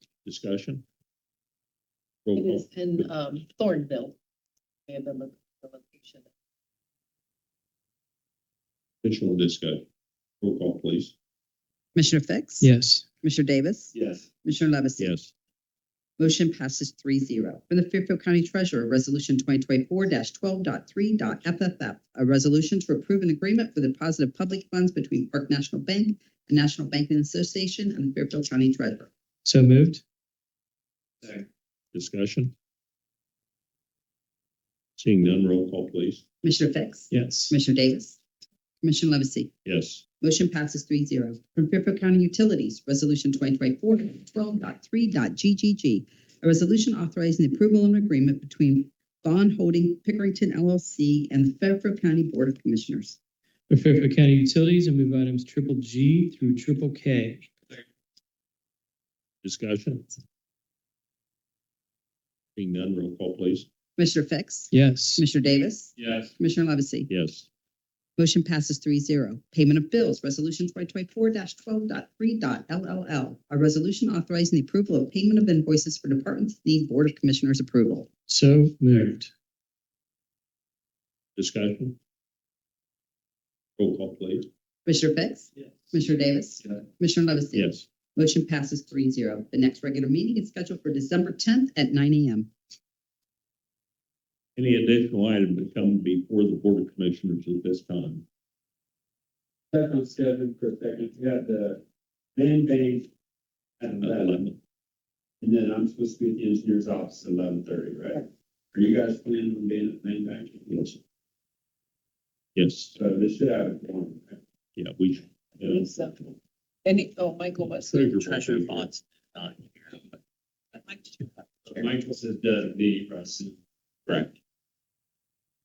Discussion? Roll It is call. in um Thornville. We have the lo- the location. Additional discussion? Roll call, please. Commissioner Fix? Yes. Commissioner Davis? Yes. Commissioner Levesey? Yes. Motion passes three zero. From the Fairfield County Treasurer, Resolution twenty twenty-four 123fff a resolution to approve an agreement for the deposit of public funds between Park National Bank, the National Banking Association, and the Fairfield County Treasurer. So moved. Discussion? Seeing none, roll call, please. Commissioner Fix? Yes. Commissioner Davis? Commissioner Levesey? Yes. Motion passes three zero. From Fairfield County Utilities, Resolution twenty twenty-four twelve dot three dot G G G. A resolution authorizing the approval of an agreement between Bond Holding Pickerington LLC and the Fairfield County Board of Commissioners. For Fairfield County Utilities, I move items triple G through triple K. Discussion? Seeing none, roll call, please. Commissioner Fix? Yes. Commissioner Davis? Yes. Commissioner Levesey? Yes. Motion passes three zero. Payment of bills, Resolution twenty twenty-four 123ll A resolution authorizing the approval of payment of invoices for departments that need Board of Commissioners approval. So moved. Discussion? Roll call, please. Commissioner Fix? Commissioner Davis? Commissioner Levesey? Yes. Motion passes three zero. The next regular meeting is scheduled for December tenth at nine AM. Any additional item to come before the Board of Commissioners at this time? That's on schedule for a second. We had the band bank at eleven, Eleven. and then I'm supposed to be at the engineer's office at eleven thirty, right? Are you guys planning on being at the main bank? Yes. Yes, So this should have one. yeah, we. I think so. And, it- oh, Michael was. Treasure bonds. Uh, Michael says uh, the, the, Correct.